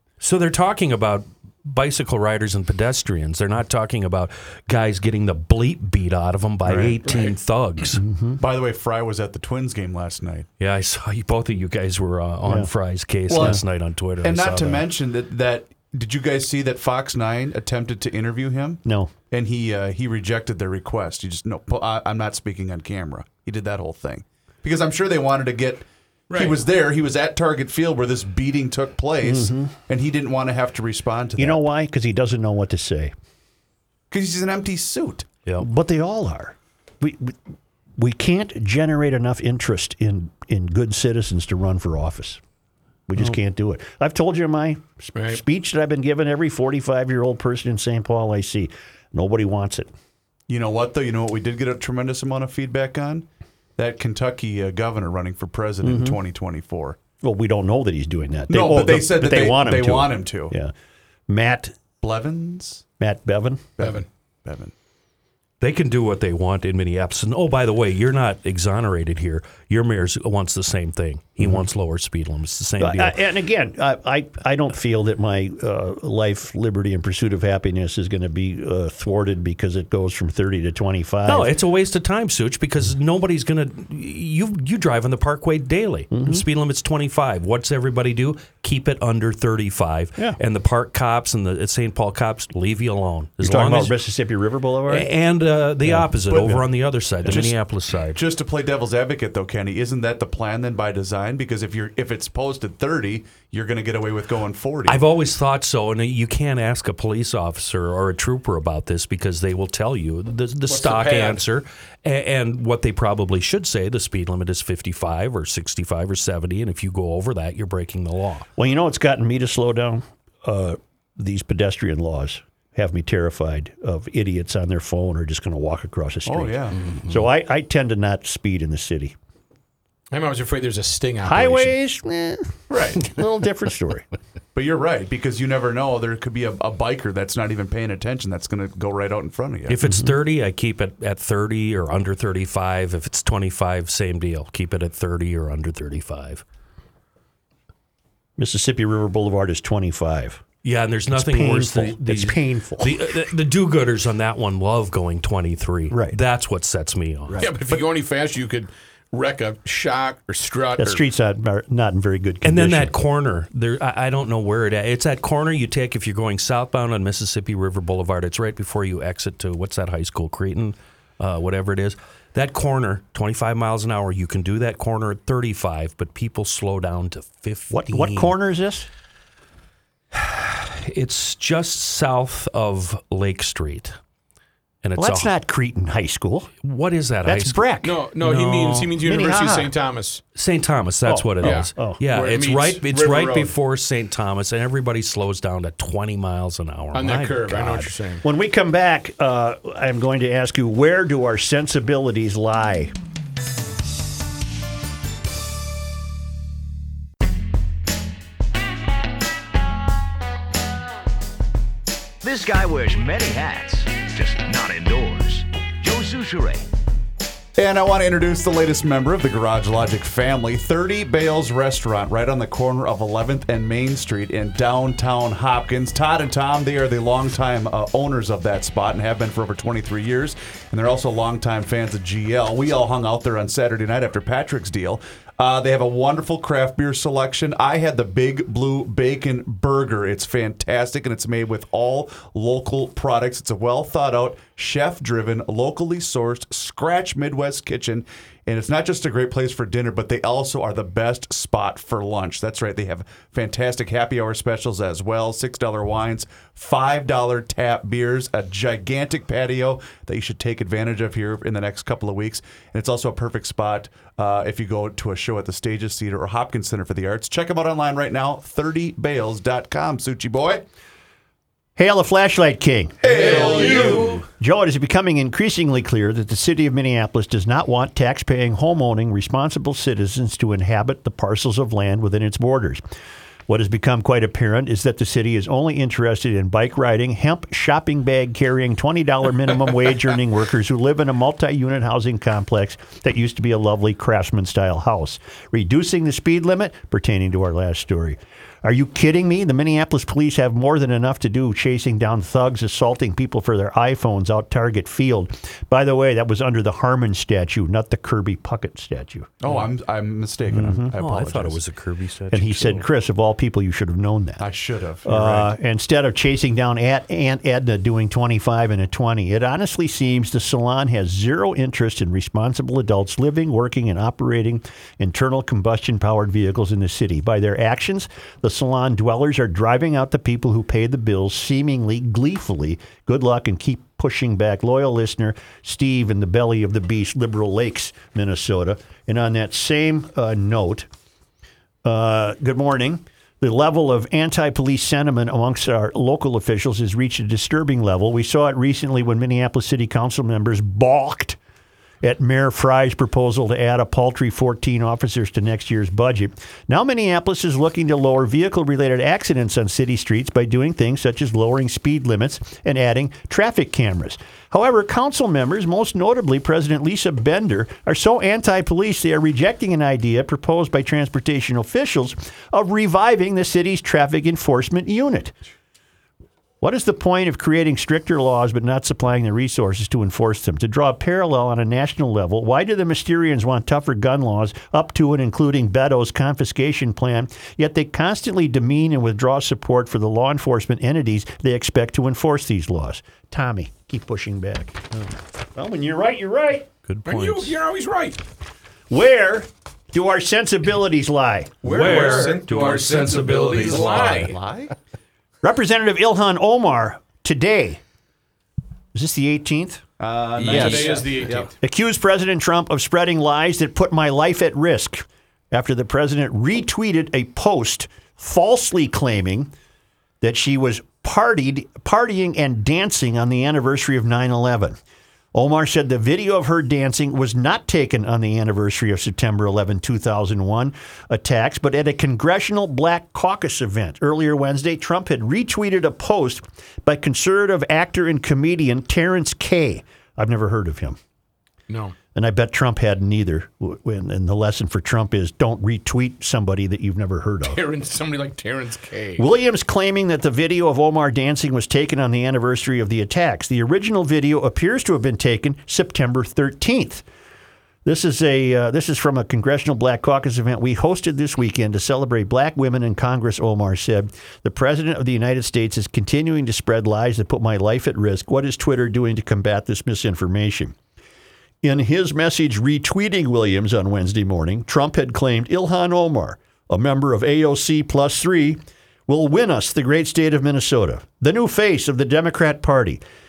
So they're talking about bicycle riders and pedestrians. They're not talking about guys getting the bleep beat out of them by 18 thugs. By the way, Frey was at the Twins game last night. Yeah, I saw you. Both of you guys were uh, on Yeah. Frey's case Well, last night on Twitter. And I not to that. mention that that did you guys see that Fox Nine attempted to interview him? No. and he uh, he rejected their request. He just no, I, I'm not speaking on camera. He did that whole thing because I'm sure they wanted to get. He was there. He was at Target Field where this beating took place, and he didn't want to have to respond to that. You know why? Because he doesn't know what to say. because he's an empty suit. Yeah. But they all are. We, we we can't generate enough interest in in good citizens to run for office. We just can't do it. I've told you my Right. speech that I've been giving every 45 year old person in St. Paul I see. Nobody wants it. You know what though? You know what we did get a tremendous amount of feedback on that Kentucky uh, governor running for president in 2024. Well, we don't know that he's doing that. No, oh, but they the- said but that they- want him they to. want him to. Yeah, Matt Blevins, Matt Bevin. Bevin. Bevin. They can do what they want in Minneapolis. And oh, by the way, you're not exonerated here. Your mayor wants the same thing. He wants lower speed limits. The same Uh, deal. and again, I, I I don't feel that my uh, life, liberty, and pursuit of happiness is going to be uh, thwarted because it goes from 30 to 25. No, it's a waste of time, Such, because nobody's gonna. You you drive on the Parkway daily. Mm-hmm. Speed limit's twenty five. What's everybody do? Keep it under thirty five. Yeah. And the park cops and the St. Paul cops leave you alone. You're talking about Mississippi River Boulevard. and uh, the opposite But- over on the other side, the Just- Minneapolis side. Just to play devil's advocate, though, Kenny, isn't that the plan then by design? Because if you're if it's posted 30, you're going to get away with going 40. I've always thought so, and you can't ask a police officer or a trooper about this because they will tell you the, the stock pad? answer a- and, what they probably should say. The speed limit is 55 or 65 or 70, and if you go over that, you're breaking the law. Well, you know it's gotten me to slow down? Uh, these pedestrian laws have me terrified of idiots on their phone or just going to walk across the street. oh yeah, So I, I tend to not speed in the city. I'm always afraid there's a sting operation. Highways, eh, right. little different story. But you're right because you never know. There could be a, a biker that's not even paying attention. That's going to go right out in front of you. If it's 30, I keep it at 30 or under 35. If it's 25, same deal. Keep it at 30 or under 35. Mississippi River Boulevard is 25. Yeah, and there's nothing worse than painful. It's painful. The, the, the do-gooders on that one love going 23. Right. That's what sets me off. Yeah, but if you go any faster, you could wreck a shock or strut. That or, street's not, not in very good condition. And condition. then that corner, there I, I don't know where it at. It's that corner you take if you're going southbound on Mississippi River Boulevard. It's right before you exit to what's that high school, Creighton, uh, whatever it is. That corner, 25 miles an hour. You can do that corner at 35, but people slow down to 50. What what corner is this? It's just south of Lake Street, and it's Well, that's a, not Cretin High School. What is that? That's? Breck. No, no, he means he means University of St. Thomas. St. Thomas, that's Oh, what it is. yeah. Oh. Yeah, Where it's meets right. It's River right Road. before St. Thomas, and everybody slows down to 20 miles an hour On My that curve, I know what you're saying. When we come back, uh, I'm going to ask you where do our sensibilities lie? This guy wears many hats, just not indoors. Joe Soucheray. And I want to introduce the latest member of the Garage Logic family, 30 Bales Restaurant, right on the corner of 11th and Main Street in downtown Hopkins. Todd and Tom, they are the longtime uh, owners of that spot and have been for over 23 years. And they're also longtime fans of GL. We all hung out there on Saturday night after Patrick's deal. Uh, they have a wonderful craft beer selection. I had the Big Blue Bacon Burger. It's fantastic and it's made with all local products. It's a well thought out, chef driven, locally sourced, scratch Midwest kitchen. And it's not just a great place for dinner, but they also are the best spot for lunch. That's right. They have fantastic happy hour specials as well $6 wines, $5 tap beers, a gigantic patio that you should take advantage of here in the next couple of weeks. And it's also a perfect spot uh, if you go to a show at the Stages Theater or Hopkins Center for the Arts. Check them out online right now, 30bales.com. Suchi boy. Hail the Flashlight King. Hail you. Joe, it is becoming increasingly clear that the city of Minneapolis does not want tax-paying, home-owning, responsible citizens to inhabit the parcels of land within its borders. What has become quite apparent is that the city is only interested in bike riding, hemp shopping bag carrying, $20 minimum wage earning workers who live in a multi unit housing complex that used to be a lovely craftsman style house, reducing the speed limit pertaining to our last story. Are you kidding me? The Minneapolis police have more than enough to do chasing down thugs assaulting people for their iPhones out Target Field. By the way, that was under the Harmon statue, not the Kirby Puckett statue. Oh, I'm I'm mistaken. I Oh, I thought it was a Kirby statue. And he said, Chris, of all people, you should have known that. I should have. Uh, right. Instead of chasing down Aunt, Aunt Edna doing 25 and a 20, it honestly seems the salon has zero interest in responsible adults living, working, and operating internal combustion powered vehicles in the city. By their actions, the salon dwellers are driving out the people who pay the bills seemingly gleefully. Good luck and keep pushing back. Loyal listener Steve in the belly of the beast, Liberal Lakes, Minnesota. And on that same uh, note, uh, good morning. The level of anti police sentiment amongst our local officials has reached a disturbing level. We saw it recently when Minneapolis City Council members balked at Mayor Frey's proposal to add a paltry 14 officers to next year's budget. Now, Minneapolis is looking to lower vehicle related accidents on city streets by doing things such as lowering speed limits and adding traffic cameras. However, council members, most notably President Lisa Bender, are so anti police they are rejecting an idea proposed by transportation officials of reviving the city's traffic enforcement unit. What is the point of creating stricter laws but not supplying the resources to enforce them? To draw a parallel on a national level, why do the Mysterians want tougher gun laws up to and including Beto's confiscation plan, yet they constantly demean and withdraw support for the law enforcement entities they expect to enforce these laws? Tommy, keep pushing back. Well, when you're right, you're right. Good And point. you, you're always right. Where do our sensibilities lie? Where, do our sensibilities lie? Lie? Representative Ilhan Omar today, is this the 18th? Uh, Yes. Today is the 18th. accused President Trump of spreading lies that put my life at risk after the president retweeted a post falsely claiming that she was partied, partying and dancing on the anniversary of 9 11. Omar said the video of her dancing was not taken on the anniversary of September 11, 2001 attacks, but at a congressional Black Caucus event. Earlier Wednesday, Trump had retweeted a post by conservative actor and comedian Terrence Kay. I've never heard of him. No. And I bet Trump hadn't either. And the lesson for Trump is don't retweet somebody that you've never heard of. Terrence, somebody like Terrence K. Williams claiming that the video of Omar dancing was taken on the anniversary of the attacks. The original video appears to have been taken September 13th. This is a uh, this is from a Congressional Black Caucus event we hosted this weekend to celebrate black women in Congress. Omar said, "The President of the United States is continuing to spread lies that put my life at risk. What is Twitter doing to combat this misinformation?" In his message retweeting Williams on Wednesday morning, Trump had claimed Ilhan Omar, a member of AOC plus three, will win us the great state of Minnesota, the new face of the Democrat Party.